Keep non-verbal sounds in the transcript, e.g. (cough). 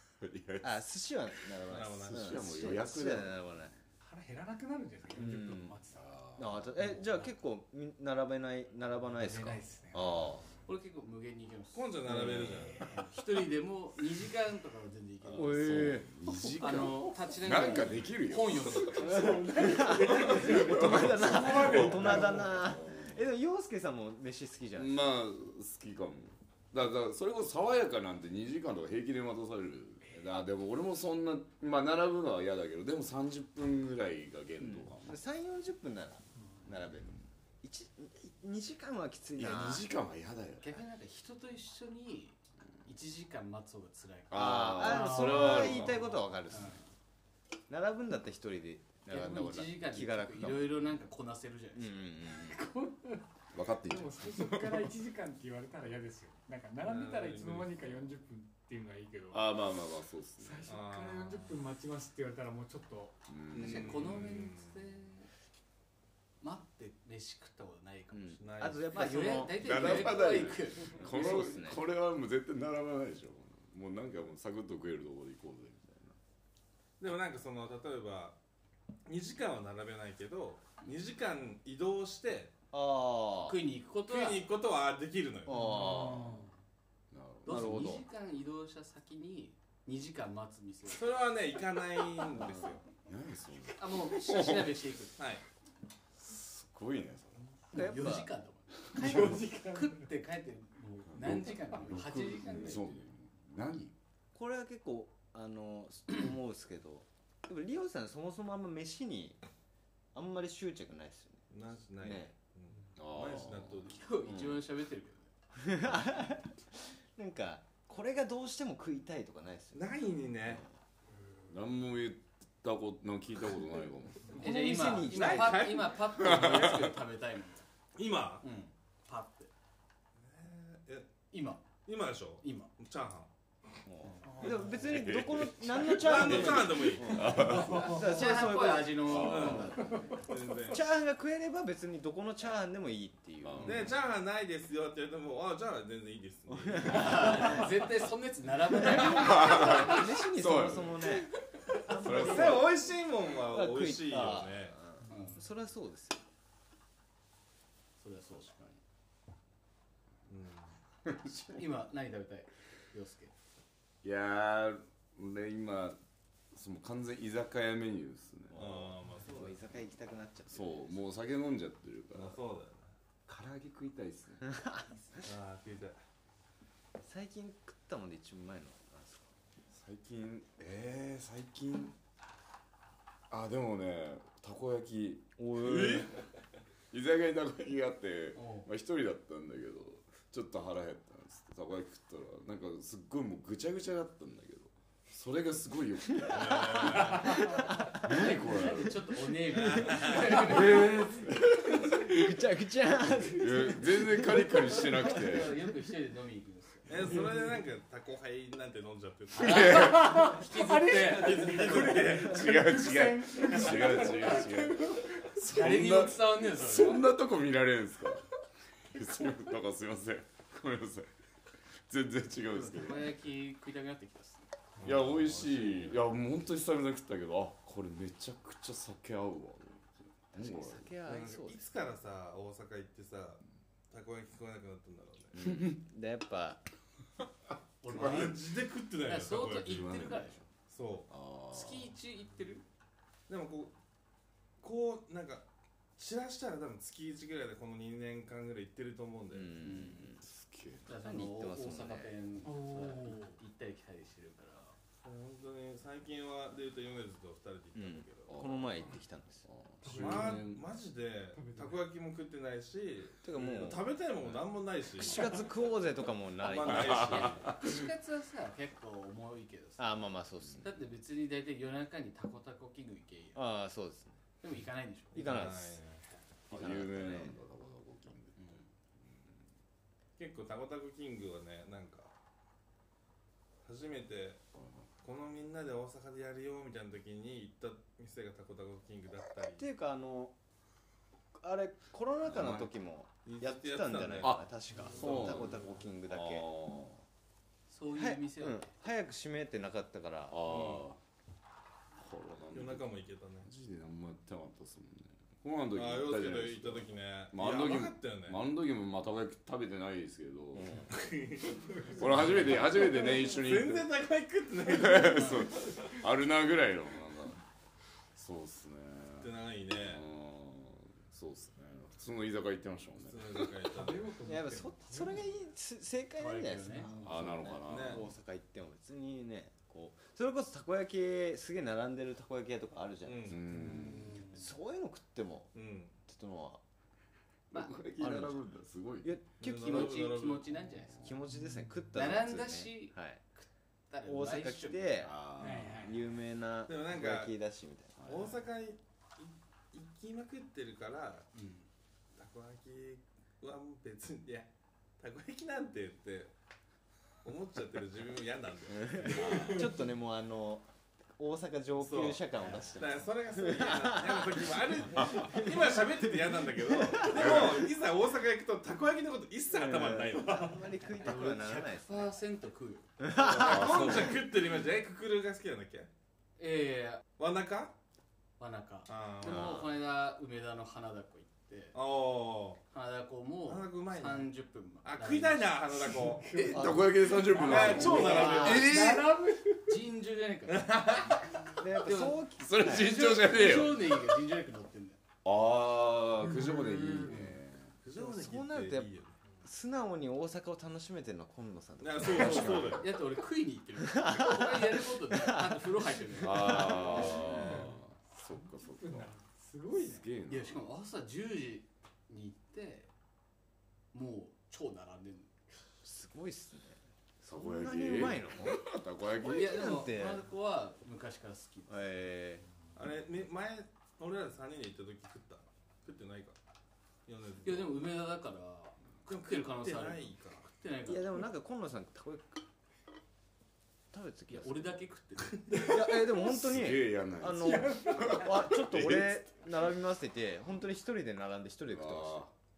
ーいやあ寿司は並ばない並ばないうん寿司はもう予約だ寿司は並ばない腹減らなくなるんじゃないですか40分待ってたらああーえじゃあ結構み並べない並ばないですかないですねあこれ結構無限にいけます根性並べるじゃん一人でも2時間とかは全然いけあるえ2時あ間の立ちながならんかできるよ本読むとかえ大人だな大人だなえでも洋介さんも飯好きじゃないまあ好きかもだからそれこそ爽やかなんて2時間とか平気で待たされるあでも俺もそんなまあ並ぶのは嫌だけどでも30分ぐらいが限度かも、 3四4 0分なら並べる一2時間はきついいなや2時間は嫌だよ逆になんか人と一緒に1時間待つ方が辛いかあーあでもそれあはる言いたいことはわかるっすうん並ぶんだったら一人で並らんだ方1時間が気が楽でかいもろいろなんかこなせるじゃないうんでうすんか、分かっていでいじゃもんそそこから1時間って言われたら嫌ですよなんか並んでたらいつの間にか40分っていうのはいいけどあーまあまあまあそうっすね最初から40分待ちますって言われたらもうちょっとうん確かにこのメンツで待って飯食ったことないかもしれない、うんあとやっまあぱりそ予約の大体並ば予約はない行くこのそうっすねこれはもう絶対並ばないでしょもうなんかもうサクッと食えるところで行こうぜみたいでもななんかその例えば2時間は並べないけど2時間移動してあ食いに行くこと食いはに行くことはできるのよあなるどほうするな2るほど時間移動した先に2時間待つ店それはね行かないんですよど何それあもう調べしていくはいすごいねやっぱ4時間だもん4時間食って帰ってもう何時間かそれ8時間ぐらいそう何これは結構あの思うんすけどでもリオさんそもそもあんま飯にあんまり執着ないっすよなんしない、ねねうんあー毎日納豆で今日一番喋ってるけどねなんかこれがどうしても食いたいとかないっすよねないにね何も言ったこと何聞いたことないかもこのえ店じゃあに行き今た今いパッ今パッと思いつくの食べ (laughs) たいもん今うんパッてえ今今でしょ今チャーハンもうでも別にどこの何のチャーハ何ンでのもいいチャーハンでもいいだからチャーそれハンっそういうぽこいと味の全然チャーハンが食えれば別にどこのチャーハンでもいいっていうあでチャーハンないですよって言われてもあじゃあ全然いいです、絶対そんなやつ並ばない飯にそもそもねそれ (laughs) はでも美味しいもんは美味しいよねうんそりゃそうですよそれはそう確かに今何食べたい洋介いやー俺今その完全居酒屋メニューですねああまあそう居酒屋行きたくなっちゃってそうもう酒飲んじゃってるかだまらあそうだよね唐揚げ食いたいっすねああ食いたい最近食ったもんで一番うまいのなんですか最近えー、最近あでもねたこ焼きお (laughs) 居酒屋にたこ焼きがあっておうまあ、一人だったんだけどちょっと腹減ったんですってたこ焼き食ったらなんかすっごいもうぐちゃぐちゃだったんだけどそれがすごいよく (laughs) て何これちょっとおねえみたいなぐちゃぐちゃいや全然カリカリしてなくてよく一人で飲みに行くんですよえそれでなんかタコハイなんて飲んじゃって引きずって違う違う違う違う違う誰にも伝わんねえよそれそんなとこ見られるんですかすいませんなんかすいませんごめんなさい全然違うんですけどたこ焼き食いたくなってきたっすねいや美味しいいやもう本当に久々に食ったけどあこれめちゃくちゃ酒合うわ何これ酒は合いそういつからさ大阪行ってさたこ焼き聞こえなくなったんだろうねでやっぱ俺もマジで食ってないよた相当こ行っ焼てきるからでしそあょー月一行ってるうでもこうこうなんか散らしたら多分月1ぐらいでこの2年間ぐらい行ってると思うんだうよ、んすげえ大何行ってますもんね阪店おー行ったり来たりしてるから本当に最近はで言うと米津と2人で行ったんだけど、この前行ってきたんですよま10年マジでたこ焼きも食ってないしてかもう食べたいもんなんもない (laughs) し串カツ食おうぜとかもないまあないし串カツはさ結構重いけどさあまあまあそうっすねだって別に大体夜中にタコタコキング行けんやああそうですねでも行かないんでしょ行かないです有名なんだタバコキング結構タコタコキングはねなんか初めてこのみんなで大阪でやるよみたいな時に行った店がタコタコキングだったってりいうかあのあれコロナ禍の時もやってたんじゃないあかな確かそうタコタコキングだけあそうはいうい店はうん早く閉めてなかったからーあーこれなん夜だ中も行けたねマジで何もやってなかったっすもんねご飯のあ時もあ行洋ったじ介と行ゃないですかった時ねまああの時もいや甘かったよねまああの時もまあたこ焼き食べてないですけど、 (laughs) 俺初めて初めてね一緒に全行っ然高い食ってない食てそうあるなぐらいのなんかそうっすねって (laughs) ないねうんそうっすね普通の居酒屋行ってましたもんね普通の居酒屋行ったねいややっぱそそれがいいす正解なんじゃないですか、可愛いああなのかな、ね大阪行っても別にねこうそれこそたこ焼きすげえ並んでるたこ焼き屋とかあるじゃうない、ん、うんんそういうの食ってもうんちょっとのはまあ、これ並ぶんだすごいいや結構気気持持ちちいい気持ちなんじゃないですか気持ちですね食ったのは並んだ普通にしはい、大大阪来てあはいーはい有名なでたこもなんか焼きだしみたいな大阪に行きまくってるからうんたこ焼きは別にいやたこ焼きなんてって思っちゃってる自分も嫌な (laughs) んだよ (laughs) ちょっとねもうあの大阪上級者感を出してだまからすそれがすごい嫌ななんか時もある今喋ってて嫌なんだけ (laughs) どでもいざ大阪行くとたこ焼きのこと一切頭 (laughs) にないのあんまり食いたくはならないですね100%食うよもんじゃ食ってるイメージえククルが好きなんだっけええわなかわなかあでもこの間梅田の花だこ行ってあお花だこも花だこうまいね30分まあ食いたいな花だこえたこ焼きで30分あなの超並ぶえ尋常じゃねえかでやっぱでもそうー、それ慎重じゃねえよ尋常でいいけど尋常なく乗ってんだよああ九条でいいねそうなるとやっぱ素直に大阪を楽しめてるのは今野さんとかぱそうそうそうだよだって俺食いに行ってるからお前やることであと風呂入ってるんだよああそっかそっかすごいねすげえないやしかも朝10時に行ってもう超並んでるすごいっすねたここん焼なきにうまいのたこ焼きのいやでなもんて花だこは昔から好きですえあれ、ね、前俺ら三人で行った時食った食ってないかいやいやでも梅田だから食ってる可能性ある食って食ってなないかいからーいやいでもなんか今野さんたこ焼き食べてた気やがす俺るだけ食ってるいやえーでも本当すにげえ嫌なあやつのあちょっと俺並びますって言って本当に一人で並んで一人で食ってましあ